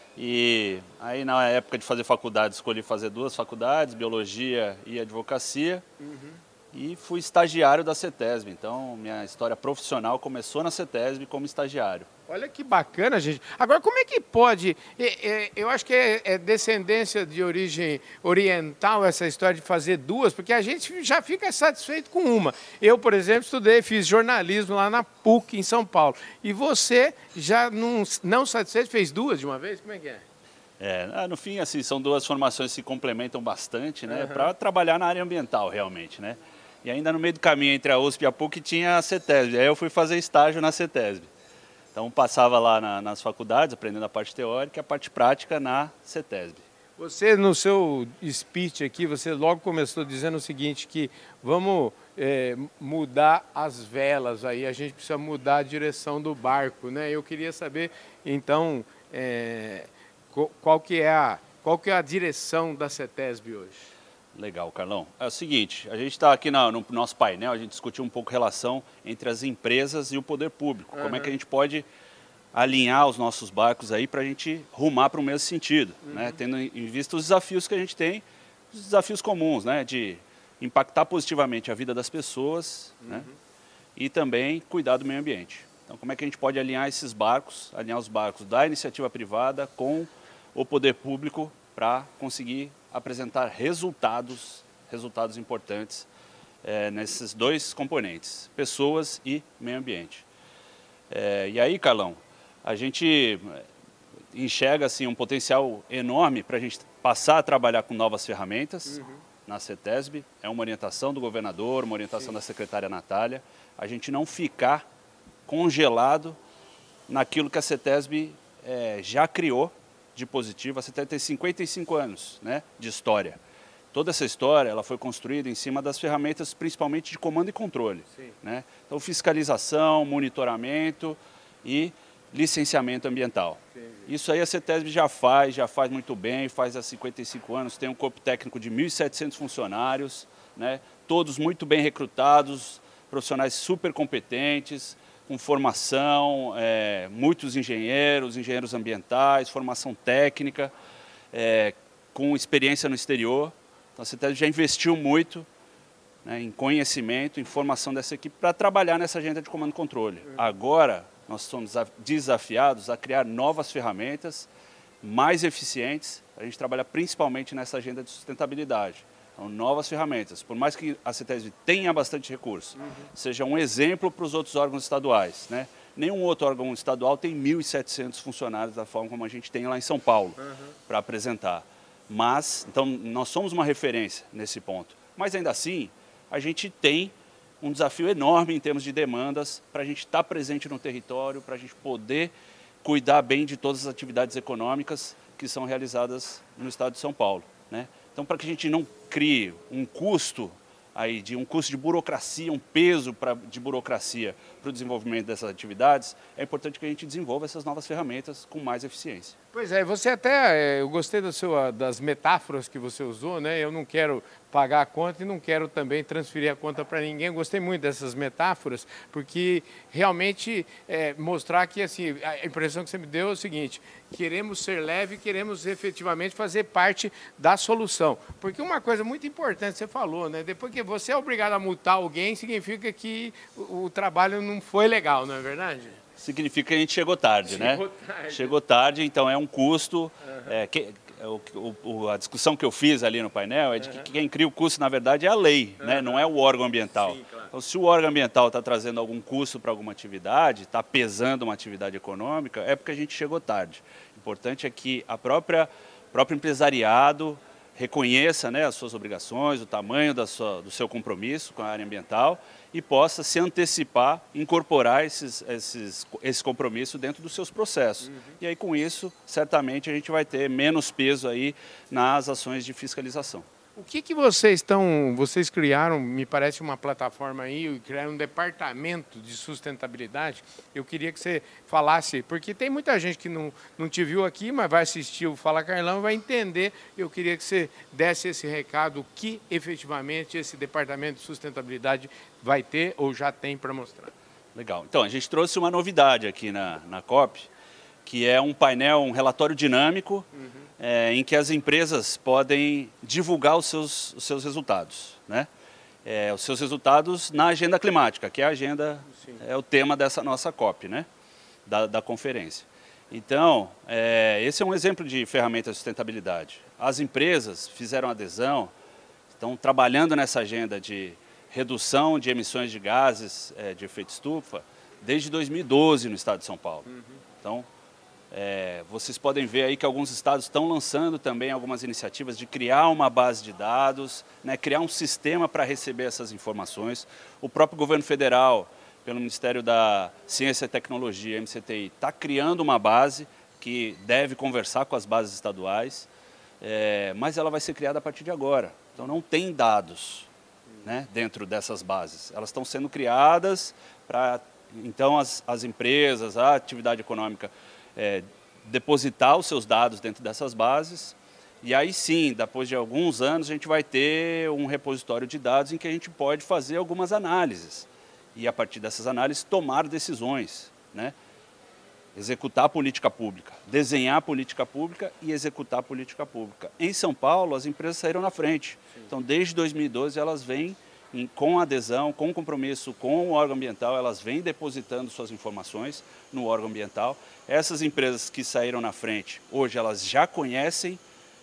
e aí na época de fazer faculdade, escolhi fazer duas faculdades, biologia e advocacia. Uhum. E fui estagiário da CETESB. Então, minha história profissional começou na CETESB como estagiário. Olha que bacana, gente. Agora, como é que pode? Eu acho que é, é descendência de origem oriental essa história de fazer duas, porque a gente já fica satisfeito com uma. Eu, por exemplo, estudei, fiz jornalismo lá na PUC, em São Paulo. E você, já não, não satisfeito, fez duas de uma vez? Como é que é? É, ah, no fim, assim, são duas formações que se complementam bastante, né? Uhum. Para trabalhar na área ambiental, realmente, né? E ainda no meio do caminho entre a USP e a PUC tinha a CETESB. Aí eu fui fazer estágio na CETESB. Então passava lá na, nas faculdades, aprendendo a parte teórica e a parte prática na CETESB. Você, no seu speech aqui, você logo começou dizendo o seguinte, que vamos é, mudar as velas aí, a gente precisa mudar a direção do barco, né? Eu queria saber, então, é, qual, que é a, qual que é a direção da CETESB hoje? Legal, Carlão. É o seguinte, a gente está aqui no, no, nosso painel, a gente discutiu um pouco a relação entre as empresas e o poder público. Uhum. Como é que a gente pode alinhar os nossos barcos aí para a gente rumar para o mesmo sentido, uhum. né? tendo em vista os desafios que a gente tem, os desafios comuns, né? de impactar positivamente a vida das pessoas né? uhum. né? e também cuidar do meio ambiente. Então, como é que a gente pode alinhar esses barcos, alinhar os barcos da iniciativa privada com o poder público para conseguir apresentar resultados, resultados importantes é, nesses dois componentes, pessoas e meio ambiente. É, e aí, Carlão, a gente enxerga assim, um potencial enorme para a gente passar a trabalhar com novas ferramentas uhum. na CETESB. É uma orientação do governador, uma orientação Sim. da secretária Natália. A gente não ficar congelado naquilo que a CETESB é, já criou de positivo. A CETESB tem 55 anos né, de história. Toda essa história ela foi construída em cima das ferramentas, principalmente de comando e controle. Né? Então, fiscalização, monitoramento e licenciamento ambiental. Entendi. Isso aí a CETESB já faz, já faz muito bem, faz há 55 anos, tem um corpo técnico de 1.700 funcionários, né? todos muito bem recrutados, profissionais super competentes, com formação, é, muitos engenheiros, engenheiros ambientais, formação técnica, é, com experiência no exterior. Então a CETESB já investiu muito né, em conhecimento, em formação dessa equipe para trabalhar nessa agenda de comando e controle. Agora, nós somos desafiados a criar novas ferramentas mais eficientes. A gente trabalha principalmente nessa agenda de sustentabilidade. Então, novas ferramentas. Por mais que a CETESB tenha bastante recurso, uhum. seja um exemplo para os outros órgãos estaduais. Né? Nenhum outro órgão estadual tem 1.700 funcionários da forma como a gente tem lá em São Paulo uhum. para apresentar. Mas, então, nós somos uma referência nesse ponto. Mas ainda assim, a gente tem um desafio enorme em termos de demandas para a gente estar tá presente no território, para a gente poder cuidar bem de todas as atividades econômicas que são realizadas no estado de São Paulo. Né? Então, para que a gente não crie um custo aí de um custo de burocracia, um peso pra, de burocracia para o desenvolvimento dessas atividades, é importante que a gente desenvolva essas novas ferramentas com mais eficiência. Pois é, você até, é, eu gostei do seu, das metáforas que você usou, né? Eu não quero pagar a conta e não quero também transferir a conta para ninguém. Eu gostei muito dessas metáforas, porque realmente é, mostrar que assim, a impressão que você me deu é o seguinte, queremos ser leve, queremos efetivamente fazer parte da solução. Porque uma coisa muito importante você falou, né? Depois que você é obrigado a multar alguém, significa que o, o trabalho não foi legal, não é verdade? Significa que a gente chegou tarde, né? chegou né? Tarde. Chegou tarde, então é um custo. Uhum. É, que, é o, o, a discussão que eu fiz ali no painel é de que quem cria o custo, na verdade, é a lei, uhum. né? não é o órgão ambiental. Sim, claro. Então, se o órgão ambiental está trazendo algum custo para alguma atividade, está pesando uma atividade econômica, é porque a gente chegou tarde. O importante é que a própria próprio empresariado reconheça né, as suas obrigações, o tamanho da sua, do seu compromisso com a área ambiental e possa se antecipar, incorporar esses, esses, esse compromisso dentro dos seus processos. Uhum. E aí, com isso, certamente a gente vai ter menos peso aí nas ações de fiscalização. O que, que vocês estão, vocês criaram, me parece uma plataforma aí, criaram um departamento de sustentabilidade. Eu queria que você falasse, porque tem muita gente que não, não te viu aqui, mas vai assistir o Fala Carlão e vai entender. Eu queria que você desse esse recado, o que efetivamente esse departamento de sustentabilidade vai ter ou já tem para mostrar. Legal. Então, a gente trouxe uma novidade aqui na, na COP, que é um painel, um relatório dinâmico, uhum é, em que as empresas podem divulgar os seus, os seus resultados, né? É, os seus resultados na agenda climática, que é a agenda, Sim. é o tema dessa nossa COP, né? Da, da conferência. Então, é, esse é um exemplo de ferramenta de sustentabilidade. As empresas fizeram adesão, estão trabalhando nessa agenda de redução de emissões de gases é, de efeito estufa desde 2012 no estado de São Paulo. Uhum. Então, é, vocês podem ver aí que alguns estados estão lançando também algumas iniciativas de criar uma base de dados, né, criar um sistema para receber essas informações. O próprio governo federal, pelo Ministério da Ciência e Tecnologia, MCTI, está criando uma base que deve conversar com as bases estaduais, é, mas ela vai ser criada a partir de agora. Então não tem dados né, dentro dessas bases. Elas estão sendo criadas para então as, as empresas, a atividade econômica é, depositar os seus dados dentro dessas bases. E aí sim, depois de alguns anos, a gente vai ter um repositório de dados em que a gente pode fazer algumas análises. E a partir dessas análises, tomar decisões. Né? Executar a política pública, desenhar a política pública e executar a política pública. Em São Paulo, as empresas saíram na frente. Sim. Então, desde 2012, elas vêm com adesão, com compromisso com o órgão ambiental, elas vêm depositando suas informações no órgão ambiental. Essas empresas que saíram na frente, hoje elas já conhecem